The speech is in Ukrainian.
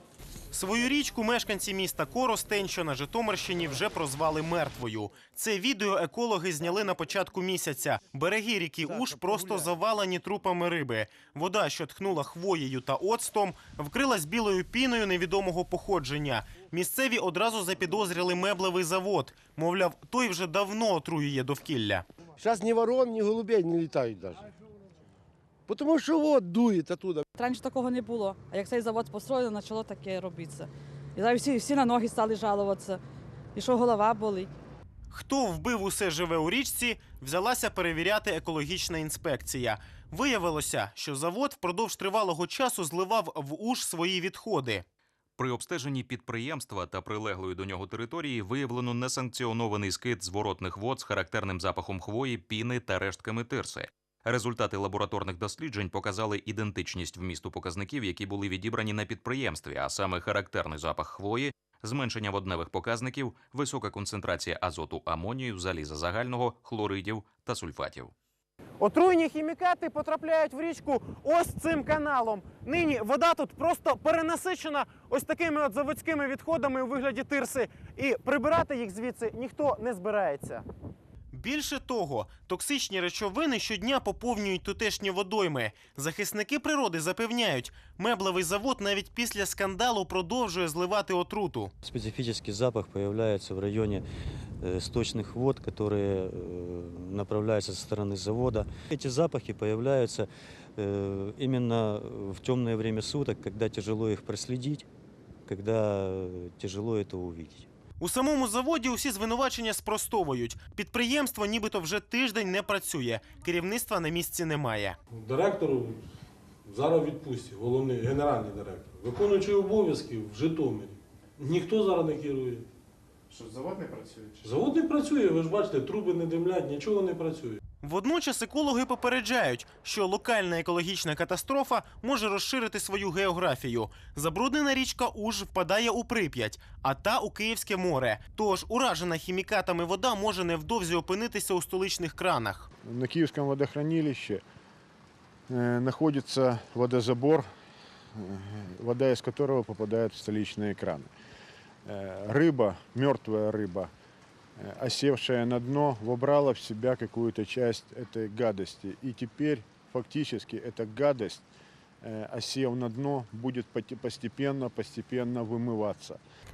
Свою річку мешканці міста Коростень, що на Житомирщині, вже прозвали мертвою. Це відео екологи зняли на початку місяця. Береги ріки Уж просто завалені трупами риби. Вода, що тхнула хвоєю та оцтом, вкрилась білою піною невідомого походження. Місцеві одразу запідозрили меблевий завод. Мовляв, той вже давно отруює довкілля. Сейчас ни ворон, ни голубей не летают даже. Потому что вот дует оттуда. Раніше такого не було. А як цей завод построєно, почало таке робитися. І зараз всі, всі на ноги стали жалуватися. І що голова болить. Хто вбив усе живе у річці, взялася перевіряти екологічна інспекція. Виявилося, що завод впродовж тривалого часу зливав в уж свої відходи. При обстеженні підприємства та прилеглої до нього території виявлено несанкціонований скид зворотних вод з характерним запахом хвої, піни та рештками тирси. Результати лабораторних досліджень показали ідентичність вмісту показників, які були відібрані на підприємстві, а саме характерний запах хвої, зменшення водневих показників, висока концентрація азоту амонію, заліза загального, хлоридів та сульфатів. Отруйні хімікати потрапляють в річку ось цим каналом. Нині вода тут просто перенасичена ось такими от заводськими відходами у вигляді тирси, і прибирати їх звідси ніхто не збирається. Більше того, токсичні речовини щодня поповнюють тутешні водойми. Захисники природи запевняють, меблевий завод навіть після скандалу продовжує зливати отруту. Специфічний запах з'являється в районі е, сточних вод, які е, направляються зі сторони заводу. Ці запахи з'являються саме е, в темне время суток, коли тяжело їх прослідити, коли тяжело це побачити. У самому заводі усі звинувачення спростовують. Підприємство нібито вже тиждень не працює. Керівництва на місці немає. Директору зараз відпустці, головний генеральний директор. Виконуючий обов'язки в Житомирі. Ніхто зараз не керує. Що завод не працює? Завод не працює, ви ж бачите, труби не димлять, нічого не працює. Водночас екологи попереджають, що локальна екологічна катастрофа може розширити свою географію. Забруднена річка Уж впадає у Прип'ять, а та у Київське море. Тож уражена хімікатами вода може невдовзі опинитися у столичних кранах. На Київському водохранилищі е, знаходиться водозабор, е, вода із якого попадає в столичні крани. Э, рыба, мертвая рыба, э, осевшая на дно, вобрала в себя какую-то часть этой гадости. И теперь фактически эта гадость, э, осев на дно, будет постепенно-постепенно вымываться.